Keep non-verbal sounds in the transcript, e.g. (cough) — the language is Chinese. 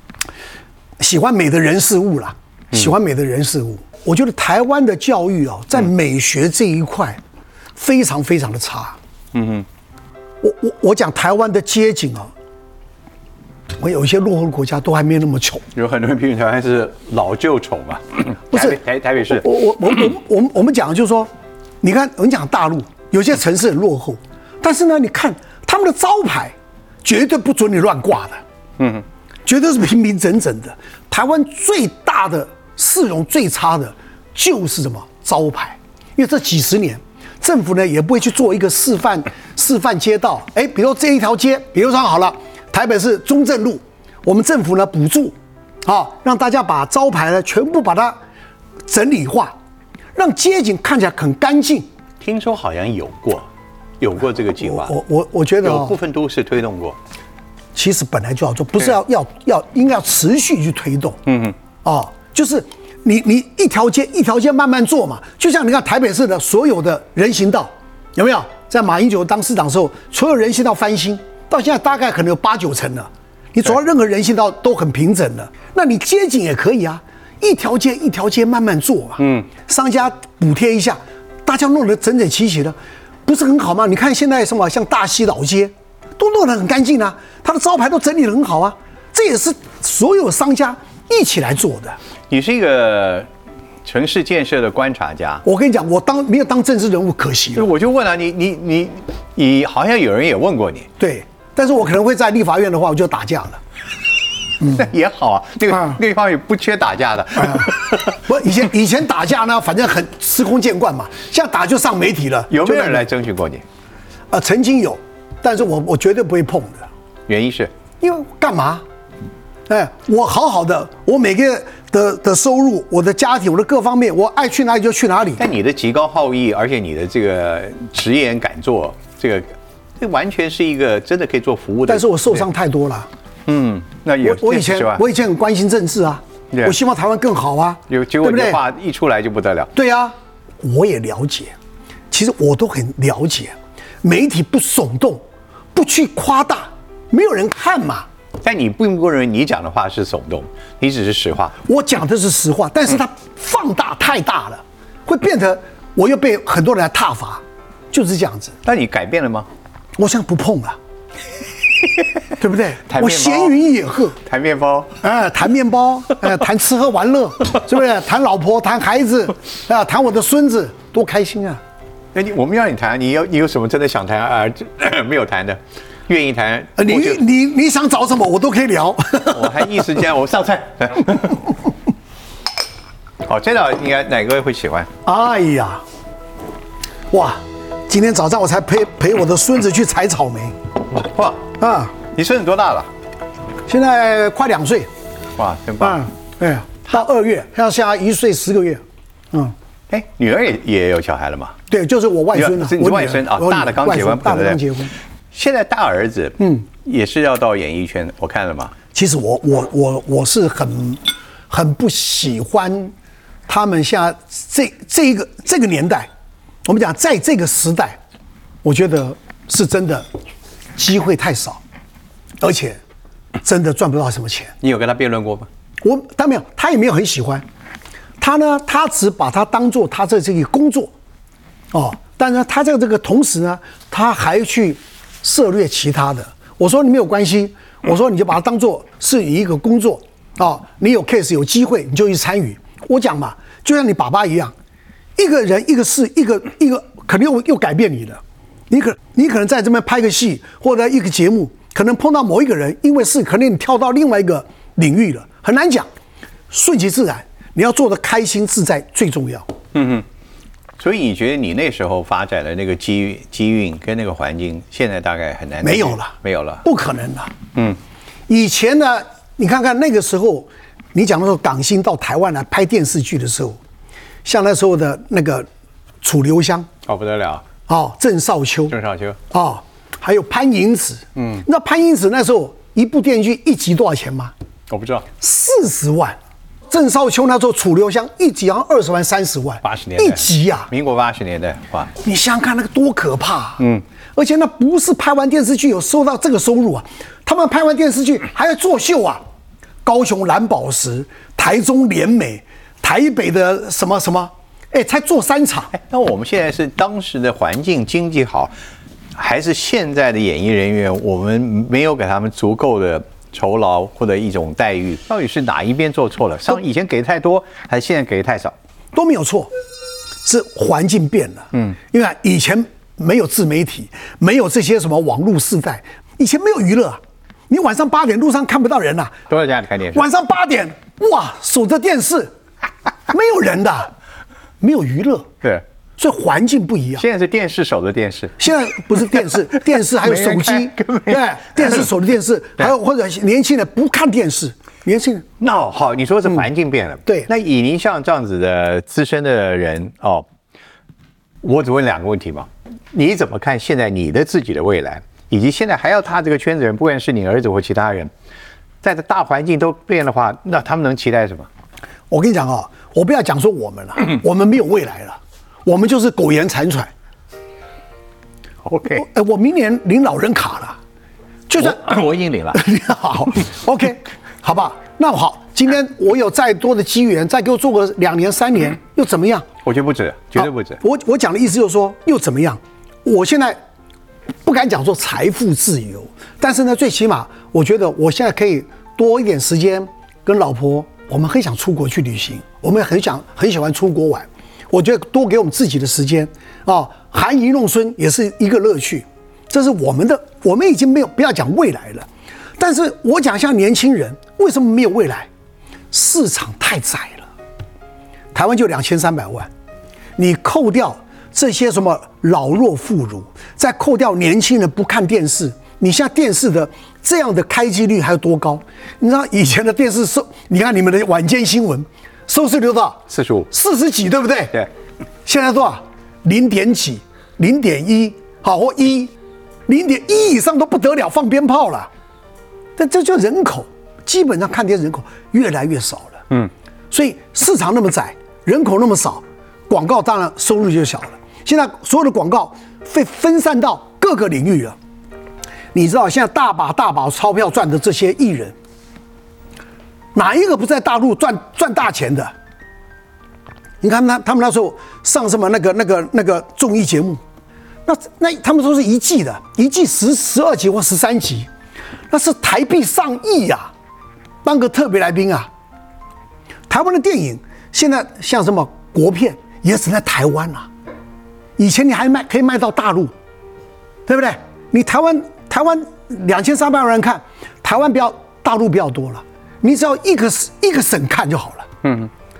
喜欢美的人事物啦，喜欢美的人事物。我觉得台湾的教育啊，在美学这一块非常非常的差。嗯哼，我我我讲台湾的街景啊，我有一些落后的国家都还没那么穷。有很多人批评台湾是老旧丑嘛，不台是北台台北市我我我我我们我们讲的就是说，你看我们讲大陆有些城市很落后，但是呢，你看他们的招牌绝对不准你乱挂的，嗯，绝对是平平整整的。台湾最大的市容最差的就是什么招牌，因为这几十年。政府呢也不会去做一个 (laughs) 示范示范街道，哎，比如这一条街，比如说好了，台北市中正路，我们政府呢补助，啊，让大家把招牌呢全部把它整理化，让街景看起来很干净。听说好像有过，有过这个计划，我我我觉得、有部哦，分都市推动过。其实本来就要做，不是要要要应该要持续去推动。嗯哦，就是你你一条街一条街慢慢做嘛，就像你看台北市的所有的人行道，有没有？在马英九当市长的时候，所有人行道翻新，到现在大概可能有八九成了。你走到任何人行道都很平整了，那你街景也可以啊，一条街一条街慢慢做嘛。嗯，商家补贴一下，大家弄得整整齐齐的，不是很好吗？你看现在什么像大溪老街，都弄得很干净啊，它的招牌都整理得很好啊，这也是所有商家一起来做的。你是一个城市建设的观察家，我跟你讲，我当没有当政治人物可惜就了，我就问啊，你你你你，好像有人也问过你，对，但是我可能会在立法院的话，我就打架 (laughs) 了。那 (laughs) 也好啊，那个嗯啊那方也不缺打架的。不，以前以前打架呢，反正很司空见惯嘛，现在打就上媒体了。有没有人就那个来？争取过你？呃，曾经有，但是我我绝对不会碰的，原因是因为干嘛？哎，我好好的，我每个月的的收入，我的家庭，我的各方面，我爱去哪里就去哪里。但你的极高好逸，而且你的这个直言敢做，这个这完全是一个真的可以做服务的。但是我受伤太多了。嗯，那也我我以是吧前我以前很关心政治啊 Yeah，我希望台湾更好啊，有结果对不你的对？话一出来就不得了。对啊，我也了解，其实我都很了解。媒体不耸动，不去夸大，没有人看嘛。但你并不认为你讲的话是耸动，你只是实话。我讲的是实话，但是它放大太大了，会变得我又被很多人来挞伐，就是这样子。那你改变了吗？我现在不 (laughs) 碰了，对不对谈面？包我闲云野鹤，谈面包，哎，谈面包， (laughs) 哎，谈吃喝玩乐，是不是？谈老婆，谈孩子，啊，谈我的孙子，多开心啊！那你我们让你谈，你有你有什么真的想谈啊、这没有谈的，愿意谈？呃你我就你你想找什么，我都可以聊。我还一时间我上菜。 (laughs) 来好，这道应该哪个会喜欢？ (laughs) 哎呀，哇！今天早上我才陪陪我的孙子去采草莓哇，啊，你孙子多大了？现在快两岁。哇，真棒！啊，哎，到二月，要下一岁十个月，嗯，哎、女儿也也有小孩了嘛？对，就是我外哎孙了，是你我外女儿孙啊我，女儿大的刚结外婚，孙大的刚结婚。现在大儿子，嗯，也是要到演艺圈的，我看了嘛。其实我我我我是很很不喜欢他们现在这这一个这个年代，我们讲在这个时代，我觉得是真的机会太少，而且真的赚不到什么钱。你有跟他辩论过吗？我他没有，他也没有很喜欢，他呢，他只把它当做他这这个工作，哦，但是他在这个同时呢，他还去涉略其他的。我说你没有关系，我说你就把它当做是一个工作啊、哦，你有 case 有机会你就去参与。我讲嘛，就像你爸爸一样，一个人一个事一个一个，肯定又又改变你了。你可你可能在这边拍个戏或者一个节目，可能碰到某一个人，因为是可能你跳到另外一个领域了，很难讲。顺其自然，你要做的开心自在最重要。所以你觉得你那时候发展的那个机遇机运跟那个环境，现在大概很难没有了，没有了。不可能的。嗯，以前呢，你看看那个时候，你讲的时候，港星到台湾来拍电视剧的时候，像那时候的那个楚留香哦，不得了，哦，郑少秋，郑少秋哦，还有潘迎紫，嗯，那潘迎紫那时候一部电视剧一集多少钱吗？我不知道，四十万。郑少秋那时候楚留香一集好像二十万三十万，八十年代一啊集呀、民国八十年代，哇，你想想看，那个多可怕、嗯，而且那不是拍完电视剧有收到这个收入啊，他们拍完电视剧还要作秀啊，高雄蓝宝石、台中联美、台北的什么什么，哎，才做三场，哎，那我们现在是当时的环境经济好，还是现在的演艺人员，我们没有给他们足够的酬劳或者一种待遇？到底是哪一边做错了？上以前给太多，还是现在给太少？都没有错，是环境变了。嗯，因为以前没有自媒体，没有这些什么网络世代，以前没有娱乐啊，你晚上八点路上看不到人呐、啊都在家里看电视。晚上八点，哇，守着电视，没有人的，没有娱乐，对，所以环境不一样。现在是电视守着电视，现在不是 (laughs) 电视，电视还有手没机人看根，本对，电视守着电视，还有或者年轻人不看电视，年轻人那、好，你说是环境变了，嗯对那以您像这样子的资深的人哦，我只问两个问题嘛，你怎么看现在你的自己的未来，以及现在还要踏这个圈子的人，不管是你儿子或其他人，在这大环境都变的话，那他们能期待什么？我跟你讲哦，我不要讲说 (clears throat) 我们了，啊我们没有未来了，我们就是苟延残喘。 OK，哎，我明年领老人卡了，就算我 (coughs) 我已经领了。 (laughs) 你好，OK，好 (laughs) 吧，那好，今天我有再多的机缘，再给我做个两年三 (laughs) 年又怎么样？我觉得不止，绝对不止好。我我讲的意思就是说，又怎么样？我现在不敢讲说财富自由，但是呢，最起码我觉得我现在可以多一点时间跟老婆，我们很想出国去旅行，我们很想很喜欢出国玩。我觉得多给我们自己的时间啊，含饴弄孙也是一个乐趣。这是我们的，我们已经没有不要讲未来了，但是我讲像年轻人为什么没有未来？市场太窄了，台湾就两千三百万，你扣掉这些什么老弱妇孺，再扣掉年轻人不看电视，你像电视的这样的开机率还有多高？你知道以前的电视收，你看你们的晚间新闻收视率多少？四十五，四十几，对不对？对。现在多少？零点几？零点一？好，或一？零点一以上都不得了，放鞭炮了。但这就人口，基本上看电视人口越来越少了。嗯，所以市场那么窄，人口那么少，广告当然收入就小了。现在所有的广告被分散到各个领域了。你知道现在大把大把钞票赚的这些艺人，哪一个不在大陆赚赚大钱的？你看他他们那时候上什么那个那个那个综艺节目，那那他们说是一季的，一季十十二集或十三集，那是台币上亿呀、当个特别来宾啊。台湾的电影现在像什么国片也只在台湾啊，以前你还卖可以卖到大陆，对不对？你台湾台湾两千三百万人看，台湾不要大陆不要多了，你只要一个一个省看就好了。